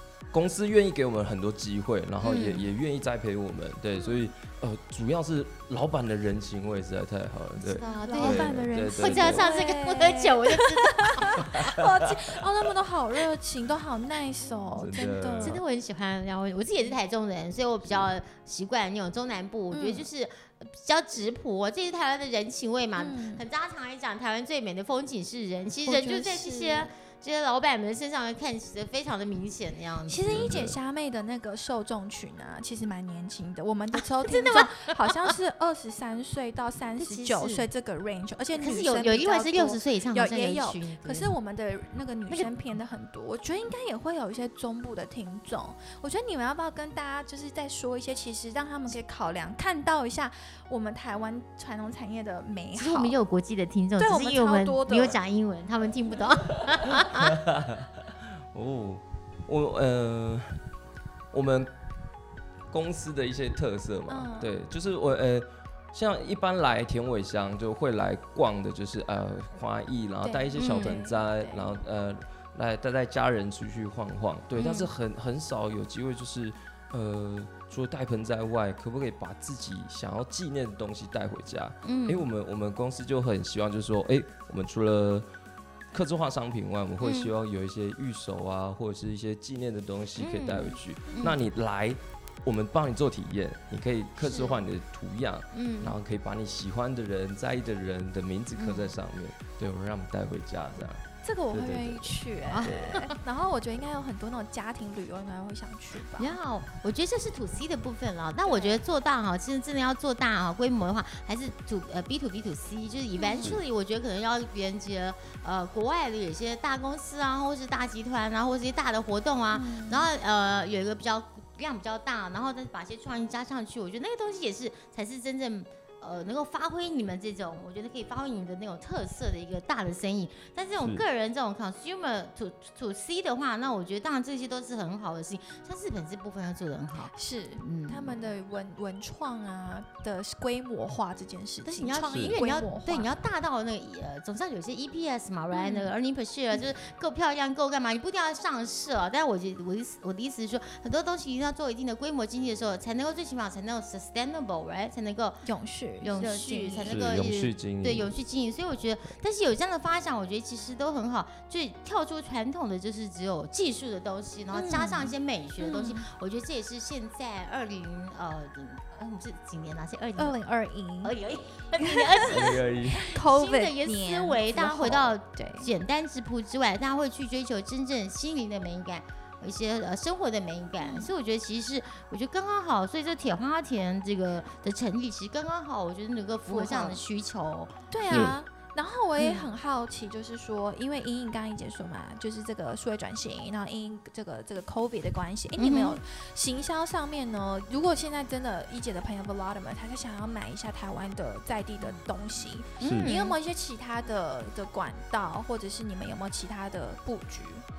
公司愿意给我们很多机会，然后也、嗯也愿意栽培我们，对，所以呃主要是老板的人情味实在太好了，对知，道老 对。板的人对我情对只要上次跟我喝酒，我就知道， 我记哦，他们都好热情，都好 nice 哦，真真的的，真的我很喜欢。然后我自己也是台中人，所以我比较习惯那种中南部，我觉得嗯就是比较质朴、这是台湾的人情味嘛。嗯很大家常来讲，台湾最美的风景是人，其实我人觉就得在这是些这些老板们身上看起来非常的明显的样子。其实一姐虾妹的那个受众群啊，其实蛮年轻的。我们的 收听众好像是二十三岁到三十九岁这个 range，而且可是女有生有比另外较是多六十。岁以上有好像也一有群对可是我们的那个女那个生偏的很多，我觉得应该也会有一些中部的听众。我觉得你们要不要跟大家就是再说一些，其实让他们可以考量看到一下我们台湾传统产业的美其实我好们。也有国际的听众，对只我是们因为我超多们的没有讲英文，他们听 不懂。哦，我呃，我们公司的一些特色嘛，嗯对，就是我呃，像一般来田尾乡就会来逛的，就是呃花艺，然后对带一些小嗯盆栽，对然后呃来带带家人出去晃晃，对，但是嗯很很少有机会就是。呃，除了带盆栽外，可不可以把自己想要纪念的东西带回家？嗯因为我们我们公司就很希望，就是说，哎、我们除了客制化商品外，我们会嗯希望有一些预售啊，或者是一些纪念的东西可以带回去。嗯那你来，我们帮你做体验，你可以客制化你的图样，嗯然后可以把你喜欢的人、在意的人的名字刻嗯在上面。对，我们让我们带回家这样。这个我会对对愿对意去、哎啊对 然后我觉得应该有很多那种家庭旅游，应该会想去吧。然后我觉得这是 to C 的部分了。那我觉得做大哈，其实真的要做大啊，规模的话还是 to 呃 B to B to C，就是 eventually 我觉得可能要连接呃国外的有些大公司啊，或是大集团啊，或是一些大的活动啊，嗯然后呃有一个比较量比较大，然后再把一些创意加上去，我觉得那个东西也是才是真正。呃，能够发挥你们这种，我觉得可以发挥你们的那种特色的一个大的生意。但这种是个人这种 consumer to to C 的话，那我觉得当然这些都是很好的事情。像日本这部分要做得很好，是嗯，他们的文文创啊的规模化这件事但是情，你要，创因意为你规要模化，对你要大到那个呃，总算有些 EPS 嘛，right？、嗯那个 earning per share 就是够漂亮，够干嘛？你不一定要上市哦。但是我觉得我的意思我的意思是说，很多东西一定要做一定的规模经济的时候，才能够最起码才能够 sustainable，right？才能够永续、永热续情才那能是个永也续经营，对永续经营。所以我觉得，但是有这样的发想，我觉得其实都很好，就是跳出传统的，就是只有技术的东西，然后加上一些美学的东西。嗯我觉得这也是现在二零呃，嗯呃我们是几年啊？是二零二二零二二一 零二零二二零二一 COVID 呃新的一些年思维，之大家回后到对简单质朴之外，大家会去追求真正心灵的美感。有一些呃生活的美感，嗯所以我觉得其实是我觉得刚刚好，所以这铁花田这个的成立，其实刚刚好，我觉得能够符合这样的需求。对啊。然后我也嗯很好奇，就是说，因为莹莹刚刚一姐说嘛，就是这个数位转型，然后因应这个这个 COVID 的关系，哎，你们嗯哼有行销上面呢？如果现在真的一姐的朋友 Vladimir，他是想要买一下台湾的在地的东西，是嗯嗯你有没有一些其他的的管道，或者是你们有没有其他的布局？